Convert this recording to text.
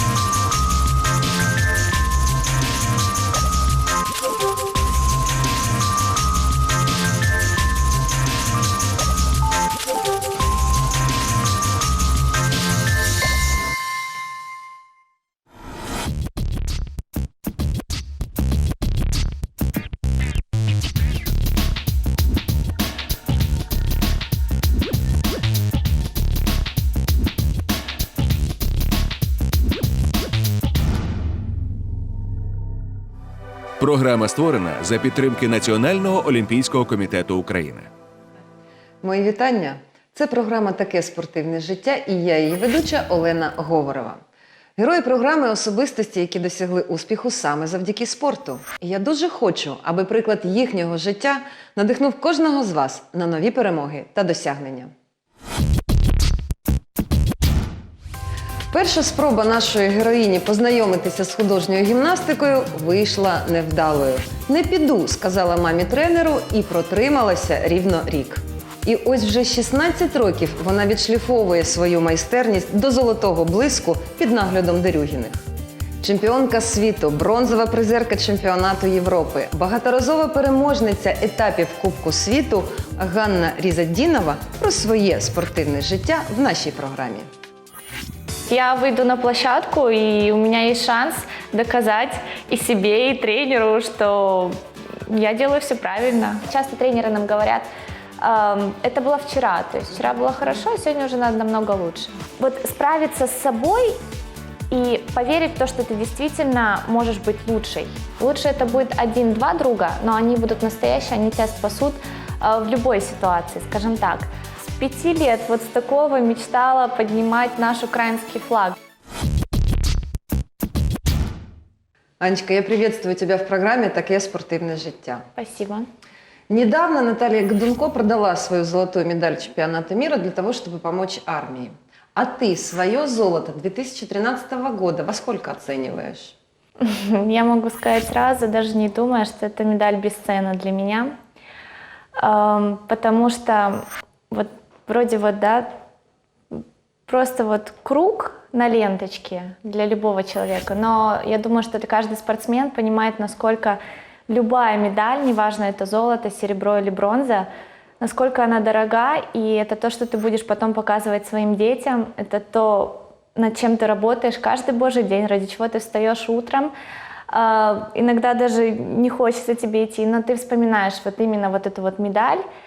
Програма створена за підтримки Національного олімпійського комітету України. Мої вітання. Це програма Таке спортивне життя і я, її ведуча Олена Говорова. Герої програми особистості, які досягли успіху саме завдяки спорту. Я дуже хочу, аби приклад їхнього життя надихнув кожного з вас на нові перемоги та досягнення. Перша спроба нашої героїні познайомитися з художньою гімнастикою вийшла невдалою. Не піду, сказала мамі тренеру, і протрималася рівно рік. І ось вже 16 років вона відшліфовує свою майстерність до золотого блиску під наглядом Дерюгіних. Чемпіонка світу, бронзова призерка чемпіонату Європи, багаторазова переможниця етапів Кубку світу Ганна Різадінова про своє спортивне життя в нашій програмі. Я выйду на площадку, и у меня есть шанс доказать и себе, и тренеру, что я делаю все правильно. Часто тренеры нам говорят, «Эм, это было вчера, то есть вчера было хорошо, а сегодня уже надо намного лучше. Вот справиться с собой и поверить в то, что ты действительно можешь быть лучшей. Лучше это будет один-два друга, но они будут настоящие, они тебя спасут э, в любой ситуации, скажем так. Пяти лет вот с такого мечтала поднимать наш украинский флаг. Анечка, я приветствую тебя в программе «Таке спортивне життя». Спасибо. Недавно Наталья Годунко продала свою золотую медаль чемпионата мира для того, чтобы помочь армии. А ты свое золото 2013 года во сколько оцениваешь? Я могу сказать сразу, даже не думая, что эта медаль бесценна для меня. Потому что вот вроде вот, да, просто вот круг на ленточке для любого человека. Но я думаю, что каждый спортсмен понимает, насколько любая медаль, неважно это золото, серебро или бронза, насколько она дорога, и это то, что ты будешь потом показывать своим детям, это то, над чем ты работаешь каждый божий день, ради чего ты встаешь утром. А, Иногда даже не хочется тебе идти, но ты вспоминаешь вот именно вот эту вот медаль,